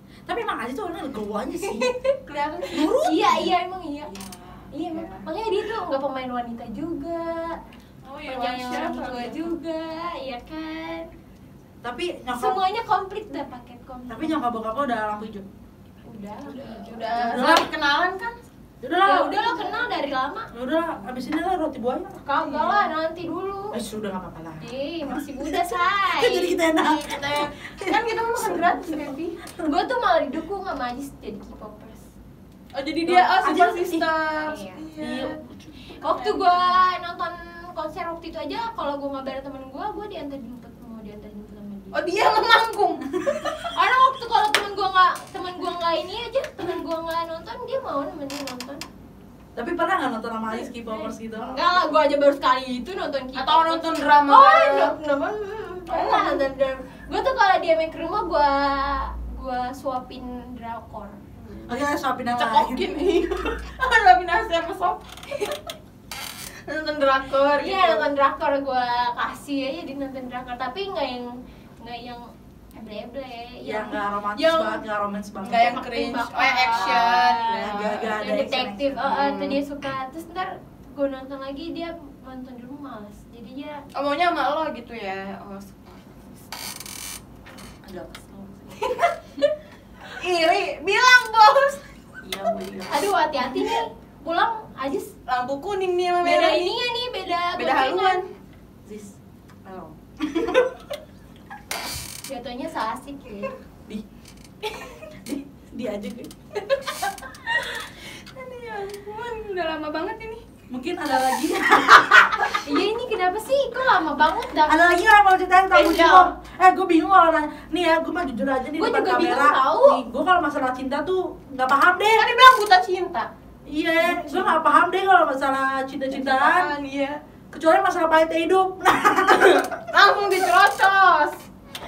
tapi emang Aziz tuh orangnya legowo aja sih kelihatan sih Iya iya emang iya. Iya, emang. Iya. makanya dia tuh nggak pemain wanita juga, oh iya pemain orang siapa tua gitu. juga, iya kan? tapi nyokap Semuanya komplit dah paket komplit. tapi nyokap bokap lo udah lampu hijau udah, udah udah. udah kenalan kan udah lah Ya udah lo kenal dari lama. udah lah abis Ya ini lah roti buaya Kagak lah Iya. nanti dulu. eh sudah nggak apa-apa lah Kan Ih, masih muda, say. jadi gitu. kita Iya. enak kita yang kan kita mau makan gratis baby Gue tuh malah didukung sama Ajis jadi K-popers. oh jadi dia oh Aja super sih. sistem Iya. Iya. Waktu gue nonton konser waktu itu aja, kalau gue mabar temen gue, gue diantar jemput mau diantar jemput sama dia. oh dia ngelangkung Orang waktu kalau temen gue nggak temen gue nggak ini aja, temen gue nggak nonton, dia mau nemenin nonton. tapi pernah nggak nonton sama Alis K-popers gitu Enggak lah, gue aja baru sekali itu nonton K-pop. atau nonton drama Oh, bareng. Oh, no- drama. Pernah nonton drama. Gue tuh kalau dia main ke rumah, gue gue suapin drakor. oke ya, suapin yang Iya, cekokin nih Robin Asia mesop nonton drakor gitu. Iya nonton drakor gue kasih aja di nonton drakor tapi nggak yang nggak yang eble-eble yang nggak romantis yang- banget nggak romans banget Nggak Ya, yang Makin cringe bakal. oh yang action Yang nggak- nggak ada yang detektif action. oh, oh, tuh Hmm. dia suka terus ntar gue nonton lagi dia nonton di rumah males jadi dia oh maunya sama lo gitu ya oh support. agak kesel iri bilang bos iya iya aduh hati-hati nih pulang aja lampu kuning nih sama beda merah ini ininya nih beda beda goncengan. haluan Zis halo jatuhnya salah asik ya di di di aja gue Aduh, ya ampun udah lama banget ini mungkin ada lagi iya ini kenapa sih kok lama banget dah ada lagi orang mau ceritain tentang Eh, bucin Del. lo eh gue bingung kalau nanya nih ya gue mah jujur aja nih Gua depan juga bingung kamera tahu. nih gue kalau masalah cinta tuh nggak paham deh kan dia bilang buta cinta iya gue nggak paham deh kalau masalah cinta-cintaan iya kecuali masalah pahitnya hidup nah langsung dicerocos